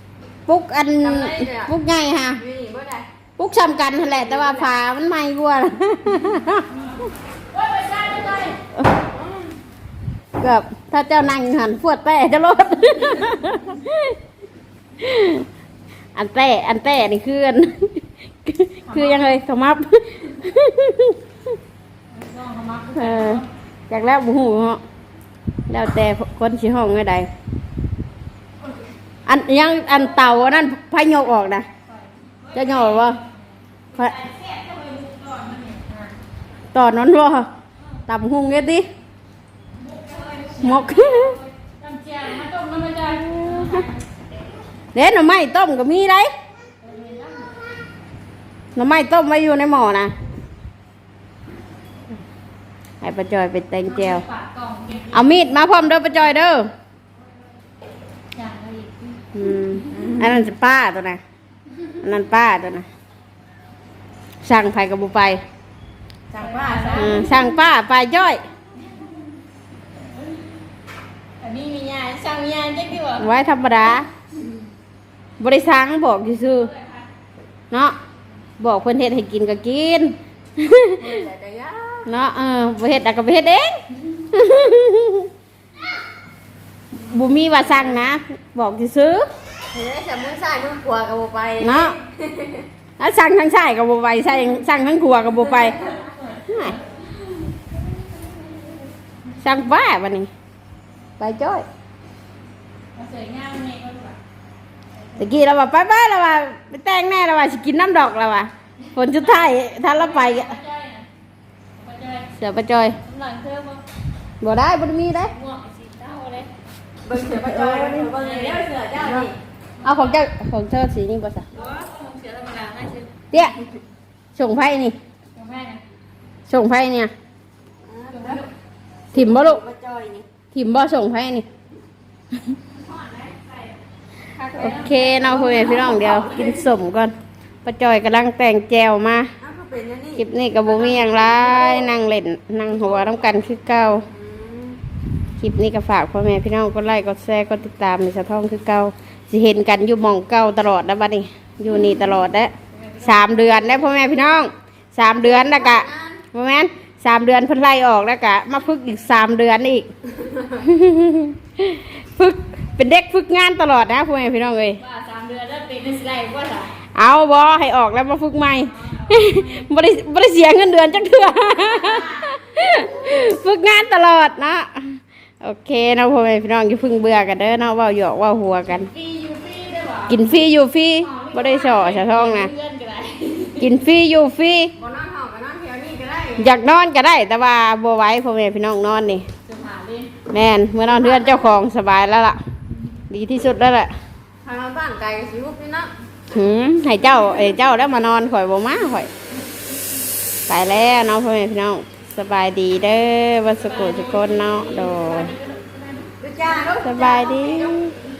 ปุกอันปุกไงฮะปุกซ้ำกันนั่นแหละแต่ว่าฝามันใหม่กว่าเกือบถ้าเจ้านั่งหันปวดแต่จะลด อันแต่อันแต่นี่คืออันคือยังไงสมับเออจากแล้วบุหูเนาะแล้วแต่คนสิห้องไงใดอันยังอันเต่าอันนั้นพายโยกออกนะจะโยกออกว่าตอนนั้นว่า ตำหุงเงี้ยดิหมกเจียวมาต้มน้ำมันจะเด็ดหน่อไม้ต้มก็มีได้หน่อไม้ต้มไว้อยู่ในหม้อนะให้ป้าจอยไปแต่งแจวปากกล่องเอามีดมาพร้อมเด้อป้าจอยเด้ออันนั้นป้าตัวนะอันนั้นป้าตัวนะสั่งไปกับบุไป สั่งป้าซะอืมสั่งป้าไปจ้อย อันนี้มียาสั่งมียาจักดีบ่ไว้ธรรมดาบริสั่งบอกซื่อๆเนาะบอกเพิ่นเฮ็ดให้กินก็กิน แต่ก็ยาเนาะเออบ่เฮ็ดอะก็บ่เฮ็ดเอง บ่มีว่าสั่งนะ บอกซื่อเฮ้ยแต่มือซ้ายมือขวาก็บ่ไปๆเนาะแล้วสั่งทั้งชายก็บ่ไปใส่สั่งทั้งครัวก็บ่ไปน่ะ สั่งบ้าบัดนี้ไปจ้อยสวยงามเนี่ยก็แบบตะกี้เราว่าไปไปเราว่าไปแต่งแน่เราว่าสิกินน้ำดอกเราว่าผลสุดท้ายถ้าเราไปก็ป้าจ้อยนะป้าจ้อยเสือประจอยหลังเธอบ่บ่ได้บ่ได้มีได้ม่วงสีเต้าเลยเบิ่งเสือป้าจอยเบิ่งเบิ่งเดี๋ยวเสือเจ้านี่เอาของเจ้าของเจ้าสีนี้บ่ซะหรือว่าคงเสียธรรมดาง่ายสุดเตี้ยส่งไพ่นี่ของแม่เนี่ยส่งไพ่เนี่ย ถิ่มบ่ลูกป้าจอยนี่ถิ่มบ่ส่งไพ่นี่ โอเคเนาะพ่อแม่พี่น้องเดี๋ยว กินสมก่อนป้าจอยกำลังแต่งแจวมาอ้าวก็เป็นอย่างนี้คลิปนี้กับบุมีอย่างไรนั่งเล่นนั่งหัวน้ำกันคือเก่าคลิปนี้ก็ฝากพ่อแม่พี่น้องกดไลค์กดแชร์กดติดตามในสะท้องคือเก่าสิเห็นกันอยู่หมองเก่าตลอดนะบัดนี้อยู่นี่ตลอดแล้วสามเดือนแล้วพ่อแม่พี่น้องสามเดือนแล้วกะพ่อแม่น สามเดือนเพิ่นไล่ออกแล้วกะมาฝึกอีกสามเดือนอีก ฝึกเป็นเด็กฝึกงานตลอดนะพ่อแม่พี่น้องเอ้ยว่าสามเดือนแล้วเป็นสไลด์ว่าล่ะเอาบอให้ออกแล้วมาฝึกใหม่บริบริเสียเงินเดือนจักเถื่อฝึกงานตลอดนะโอเคเนาะพ่อแม่พี่น้องอย่าเพึ่งเบื่อกันเด้อเนาะเว่าหยอกเว่าหัวกันฟรีอยู่ฟรีได้บ่กินฟรีอยู่ฟรีบ่ได้สอชะท้องนะเพื่อนก็ได้กินฟรีอยู่ฟรี อยากนอนก็ได้ แต่ว่าบ่ไหว้พ่อแม่พี่น้องนอนนี่จะหาเลยแม่นเมื่อนอนเพื่อนเจ้าของสบายแล้วล่ะ ดีที่สุดแล้วแหละทางเราบ้านไกลก็สิฮุบนี่เนาะหืมให้เจ้าเอ้ยเจ้าแล้วมานอนข่อยบ่มาข่อยไปแล้วเนาะพ่อแม่พี่น้องสบายดีเด้อวันสกุลทุกคนเนาะโดยดูจ้าลูกสบายดี